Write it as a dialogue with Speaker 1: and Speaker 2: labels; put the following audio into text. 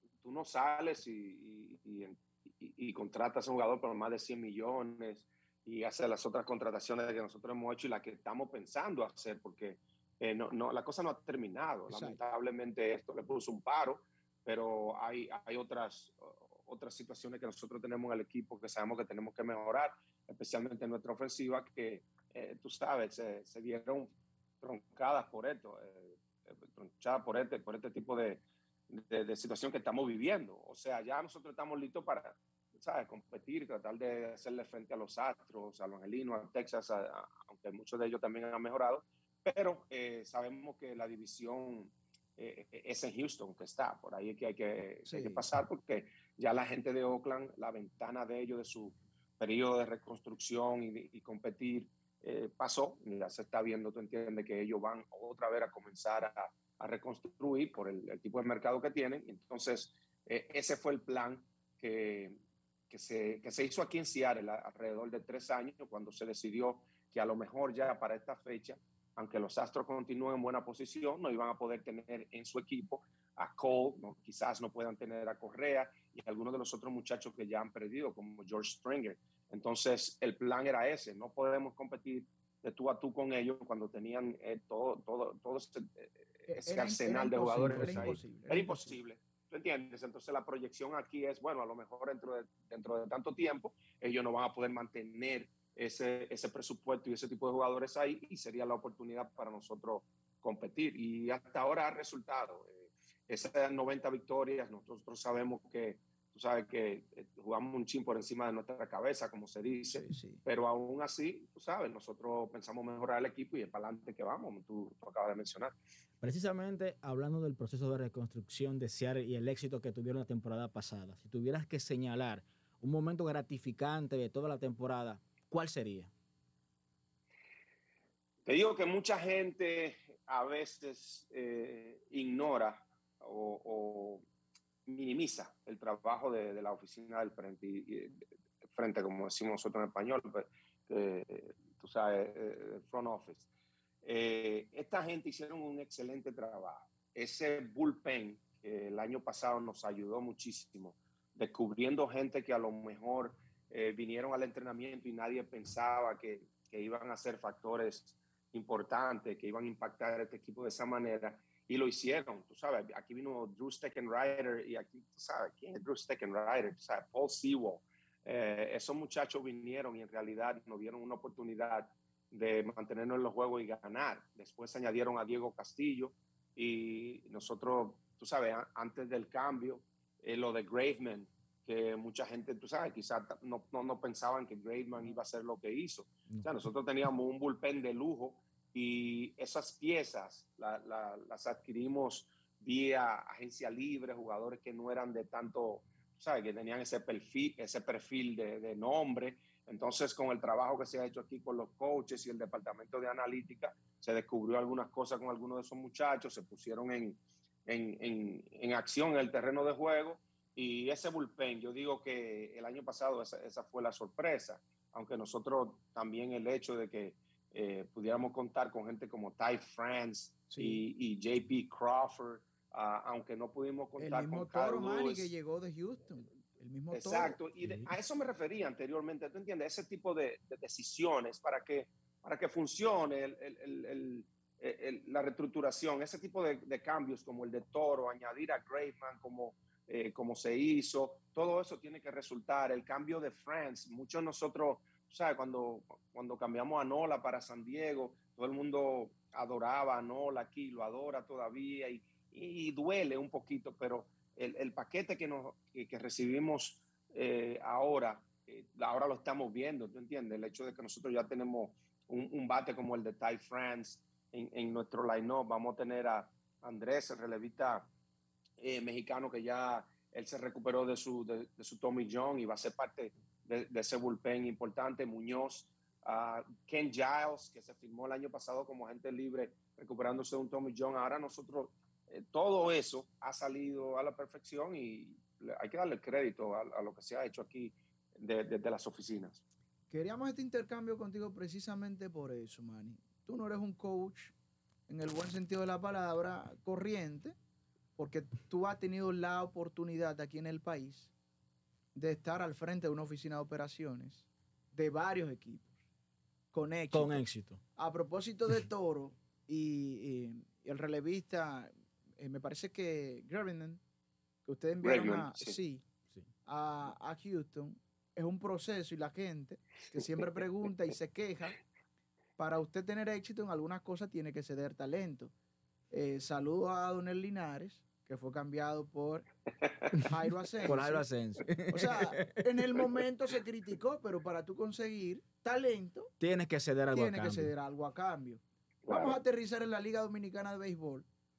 Speaker 1: tú no sales y, y- y- y- y contratas a un jugador por más de 100 millones y haces las otras contrataciones que nosotros hemos hecho y las que estamos pensando hacer, porque eh, no, no, la cosa no ha terminado.
Speaker 2: Exacto.
Speaker 1: Lamentablemente esto le puso un paro, pero hay, hay otras, otras situaciones que nosotros tenemos en el equipo que sabemos que tenemos que mejorar, especialmente en nuestra ofensiva, que eh, tú sabes, se, se vieron troncadas por esto, eh, eh, tronchadas por este, por este tipo de, de, de situación que estamos viviendo. O sea, ya nosotros estamos listos para ¿sabes? Competir, tratar de hacerle frente a los Astros, a los Angelinos, a Texas, aunque muchos de ellos también han mejorado, pero eh, sabemos que la división eh, es en Houston que está, por ahí es que hay que, hay que pasar porque ya la gente de Oakland, la ventana de ellos, de su periodo de reconstrucción y, competir, eh, pasó, ya se está viendo, tú entiendes que ellos van otra vez a comenzar a, reconstruir por el, tipo de mercado que tienen, entonces ese fue el plan que, se, que se hizo aquí en Seattle alrededor de tres años, cuando se decidió que a lo mejor ya para esta fecha, aunque los Astros continúen en buena posición, no iban a poder tener en su equipo a Cole, quizás no puedan tener a Correa y algunos de los otros muchachos que ya han perdido, como George Springer. Entonces, el plan era ese, no podemos competir de tú a tú con ellos cuando tenían eh, todo, todo, todo ese, ese arsenal de jugadores. Era imposible. Era imposible entiendes? Entonces la proyección aquí es, bueno, a lo mejor dentro de, dentro de tanto tiempo ellos no van a poder mantener ese, ese presupuesto y ese tipo de jugadores ahí y sería la oportunidad para nosotros competir. Y hasta ahora ha resultado. Eh, esas 90 victorias, nosotros sabemos que tú sabes que eh, jugamos un chin por encima de nuestra cabeza, como se dice, pero aún así, tú sabes, nosotros pensamos mejorar el equipo y es para adelante que vamos, tú, tú, acabas de mencionar.
Speaker 3: Precisamente hablando del proceso de reconstrucción de Seattle y el éxito que tuvieron la temporada pasada, si tuvieras que señalar un momento gratificante de toda la temporada, ¿cuál sería?
Speaker 1: Te digo que mucha gente a veces eh, ignora o, o minimiza el trabajo de, la oficina del frente, y, como decimos nosotros en español, pues, tú sabes, eh, front office. Eh, esta gente hicieron un excelente trabajo. Ese bullpen que el año pasado nos ayudó muchísimo, descubriendo gente que a lo mejor eh, vinieron al entrenamiento y nadie pensaba que, que iban a ser factores importantes, que iban a impactar a este equipo de esa manera y lo hicieron, tú sabes, aquí vino Drew Steckenrider y aquí, tú sabes, ¿quién es Drew Steckenrider? Tú sabes, Paul Sewell. Eh, esos muchachos vinieron y en realidad nos dieron una oportunidad de mantenernos en los juegos y ganar. Después añadieron a Diego Castillo y nosotros, tú sabes, antes del cambio, eh, lo de Graveman, que mucha gente, tú sabes, quizás no, no, no, pensaban que Graveman iba a hacer lo que hizo. O sea, nosotros teníamos un bullpen de lujo y esas piezas las adquirimos vía agencia libre, jugadores que no eran de tanto, ¿sabes? Que tenían ese perfil, ese perfil de, de, nombre. Entonces, con el trabajo que se ha hecho aquí con los coaches y el departamento de analítica, se descubrió algunas cosas con algunos de esos muchachos, se pusieron en, en, en, en acción en el terreno de juego. Y ese bullpen, yo digo que el año pasado esa, esa fue la sorpresa, aunque nosotros también el hecho de que eh, pudiéramos contar con gente como Ty France sí. y, y, JP Crawford, uh, aunque no pudimos contar
Speaker 2: el mismo
Speaker 1: con
Speaker 2: Toro Manny que llegó de Houston. El mismo
Speaker 1: Exacto,
Speaker 2: Toro.
Speaker 1: y de, a eso me refería anteriormente, ¿tú entiendes? Ese tipo de, de decisiones para que, para que funcione el, el, la reestructuración, ese tipo de, cambios como el de Toro, añadir a Graveman como, eh, como se hizo, todo eso tiene que resultar. El cambio de France, muchos de nosotros ¿sabes? Cuando, cuando cambiamos a Nola para San Diego, todo el mundo adoraba a Nola aquí, lo adora todavía y, y duele un poquito, pero el, el paquete que, nos, que, que recibimos eh, ahora, eh, ahora lo estamos viendo, ¿tú entiendes? El hecho de que nosotros ya tenemos un, un bate como el de Ty France en, en nuestro line-up, vamos a tener a Andrés, el relevista eh, mexicano que ya él se recuperó de su, de, de su Tommy John y va a ser parte de, de ese bullpen importante, Muñoz, Ken Giles, que se firmó el año pasado como agente libre, recuperándose de un Tommy John. Ahora nosotros, eh, todo eso ha salido a la perfección y hay que darle crédito a, a lo que se ha hecho aquí desde de, las oficinas.
Speaker 2: Queríamos este intercambio contigo precisamente por eso, Manny. Tú no eres un coach en el buen sentido de la palabra corriente, porque tú has tenido la oportunidad aquí en el país de estar al frente de una oficina de operaciones de varios equipos con éxito.
Speaker 3: Con éxito.
Speaker 2: A propósito de Toro y, y, y el relevista, eh, me parece que Graveman, que ustedes enviaron a, sí. A, a, Houston, es un proceso y la gente que siempre pregunta y se queja, para usted tener éxito en algunas cosas tiene que ceder talento. Eh, saludo a Donel Linares, que fue cambiado por Jairo Asensio.
Speaker 3: Por Jairo Asensio.
Speaker 2: O sea, en el momento se criticó, pero para tú conseguir talento,
Speaker 3: tienes que ceder algo
Speaker 2: tienes
Speaker 3: a
Speaker 2: que
Speaker 3: cambio.
Speaker 2: ceder algo a cambio.
Speaker 1: Claro.
Speaker 2: Vamos a aterrizar en la Liga Dominicana de Béisbol,